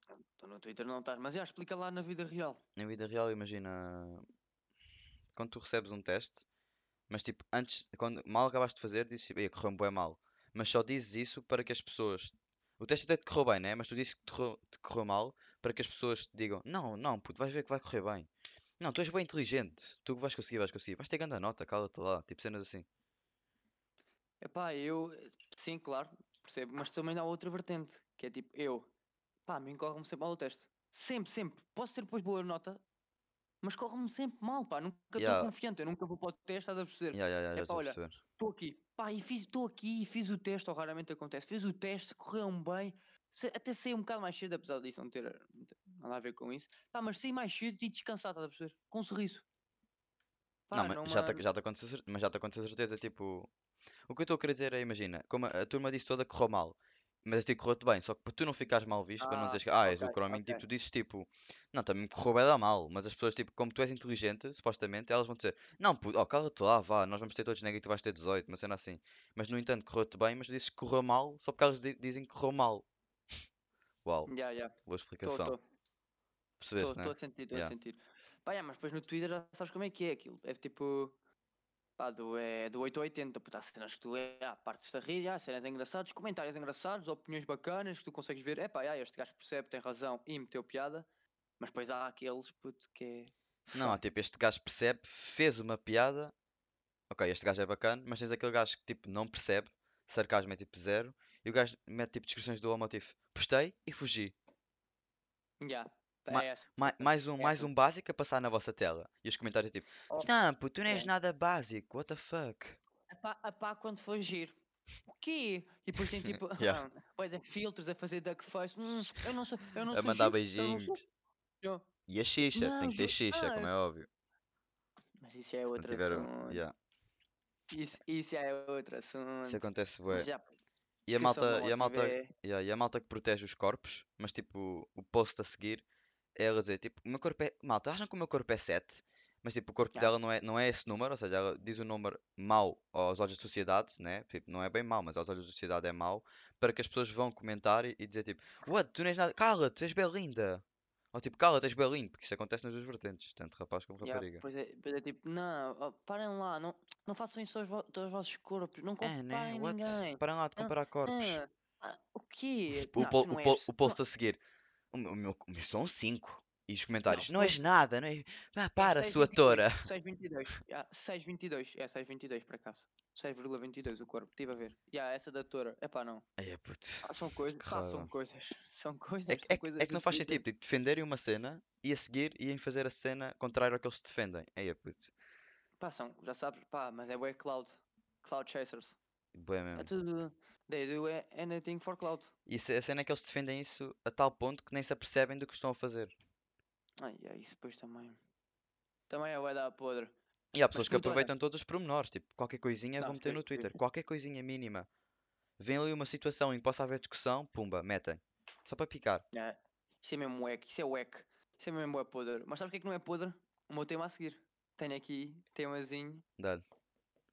Tu no Twitter não estás, mas já explica lá na vida real. Na vida real, imagina quando tu recebes um teste, mas tipo, antes, quando mal acabaste de fazer, dizes tipo, "Ei, correu-me bem mal. Mas só dizes isso para que as pessoas. O teste até te correu bem, né? Mas tu dizes que te correu, te correu mal para que as pessoas te digam: Não, não, puto, vais ver que vai correr bem. Não, tu és bem inteligente. Tu vais conseguir, vais conseguir. Vais ter grande nota, cala-te lá. Tipo cenas assim. Epá, eu, eh, sim, claro, percebo, mas também há outra vertente, que é tipo, eu, pá, a mim corre-me sempre mal o teste. Sempre, sempre. Posso ter depois boa nota, mas corre-me sempre mal, pá, nunca estou Yeah. confiante, eu nunca vou para o teste, estás a perceber? Ya, ya, ya, já Epá, estou a olha, perceber. Estou aqui, pá, e fiz, estou aqui e fiz o teste, ou raramente acontece, fiz o teste, correu-me bem, sa- até saí um bocado mais cedo, apesar disso não ter, não ter nada a ver com isso, pá, mas saí mais cedo e descansado, estás a perceber? Com um sorriso. Não, Pá, mas já tá, te, numa- já te aconteceu, cer- mas já te aconteceu certeza, tipo, o que eu estou a querer dizer é, imagina, como a, a turma disse toda que correu mal, mas a ti correu-te bem, só que para tu não ficares mal visto, para não Ah, dizeres que, ah, és o ok, crominho, ok. tipo, tu dizes, tipo, não, também me correu bem da mal, mas as pessoas, tipo, como tu és inteligente, supostamente, elas vão dizer, não, puto, oh, cala-te lá, vá, nós vamos ter todos nega e tu vais ter 18, uma cena assim, mas no entanto, correu-te bem, mas tu dizes que correu mal, só porque elas di- dizem que correu mal. Uau, Já, já, boa estou, explicação, estou. percebeste, Estou né? a sentir, estou a Yeah. sentir. Pá, yeah, mas depois no Twitter já sabes como é que é aquilo. É tipo. Pá, do, é, do 8 a 80, puta, há cenas que tu é, há partes a rir, há cenas engraçadas, comentários engraçados, opiniões bacanas que tu consegues ver. É pá, yeah, este gajo percebe, tem razão e meteu piada, mas depois há aqueles, puto, que é. Não, há, fuck. tipo, este gajo percebe, fez uma piada. Ok, este gajo é bacana, mas tens aquele gajo que tipo não percebe, sarcasmo é tipo zero, e o gajo mete tipo discussões do homotivo. Postei e fugi. Yeah, pá, Ma- é essa. Mai- mais um, É mais assim. um básico a passar na vossa tela. E os comentários tipo, Oh, não, pô, tu não és é. nada básico, what the fuck? A pá, a pá quando for giro. O quê? E depois tem tipo. Yeah. bué de filtros a fazer duck face. Hum, eu não sou. Eu não A sou mandar giro, eu não sou- beijinhos. Yeah. E a xixa, tem Não, que ter ju- xixa, como ah, é óbvio. Mas isso já é Se não outro tiver, assunto. yeah, Isso, isso já é outro assunto. Isso acontece, bué. Mas já, E a discussão malta, do e a malta, motivo é- yeah, e a malta que protege os corpos, mas tipo, o post a seguir é ela dizer, tipo, o meu corpo é. Malta, acham que o meu corpo é 7, mas tipo, o corpo Ya. dela não é, não é esse número, ou seja, ela diz um número mau aos olhos da sociedade, né? Tipo, não é bem mau, mas aos olhos da sociedade é mau, para que as pessoas vão comentar e, e dizer tipo, What, tu não és nada. Cala-te, tu és bem linda! Ou tipo, cala-te, és bem lindo, porque isso acontece nas duas vertentes, tanto rapaz como Yeah, rapariga. pois, é, pois é tipo, não, ó, parem lá, não, não façam isso aos, vo- aos vossos corpos, não É, né? comparem What? ninguém. Parem lá de Ah, comparar corpos. Ah, ah, o quê? O, Não, po- tu o, não po- és- o post a seguir. O meu, o meu, o meu são 5. E os comentários. se Não tu és nada, não és. Ah, para, é seis sua vinte e dois. toura. 6,22. Yeah, 6,22. É 6,22 por acaso. 6,22 o corpo. Estive a ver. Yeah, essa da toura. É pá, não. Ai, é puto. Ah, são coisas. Que pá, são raiva. coisas. São coisas. É, que- são é que- coisas é que não do faz Twitter. sentido. Tipo, defenderem uma cena e a seguir irem fazer a cena contrária ao que eles defendem. Ai, é puto. Pá, são. Já sabes. Pá, mas é bué cloud. Cloud chasers. Bué É mesmo. tudo. They do a- anything for cloud. E se- a cena é que eles defendem isso a tal ponto que nem se apercebem do que estão a fazer. Ai, é isso depois também. Também é bué da podre. E há pessoas que puto, olha. aproveitam todos os pormenores. Tipo, qualquer coisinha Não, vão meter sim, no Twitter. sim. Qualquer coisinha mínima. Vem ali uma situação em que possa haver discussão. Pumba, metem. Só para picar. Yeah. Isso é mesmo wack. Isso é wack. Isso é mesmo é podre. Mas sabes o que é que não é podre? O meu tema a seguir. Tenho aqui temazinho. Dá-lhe.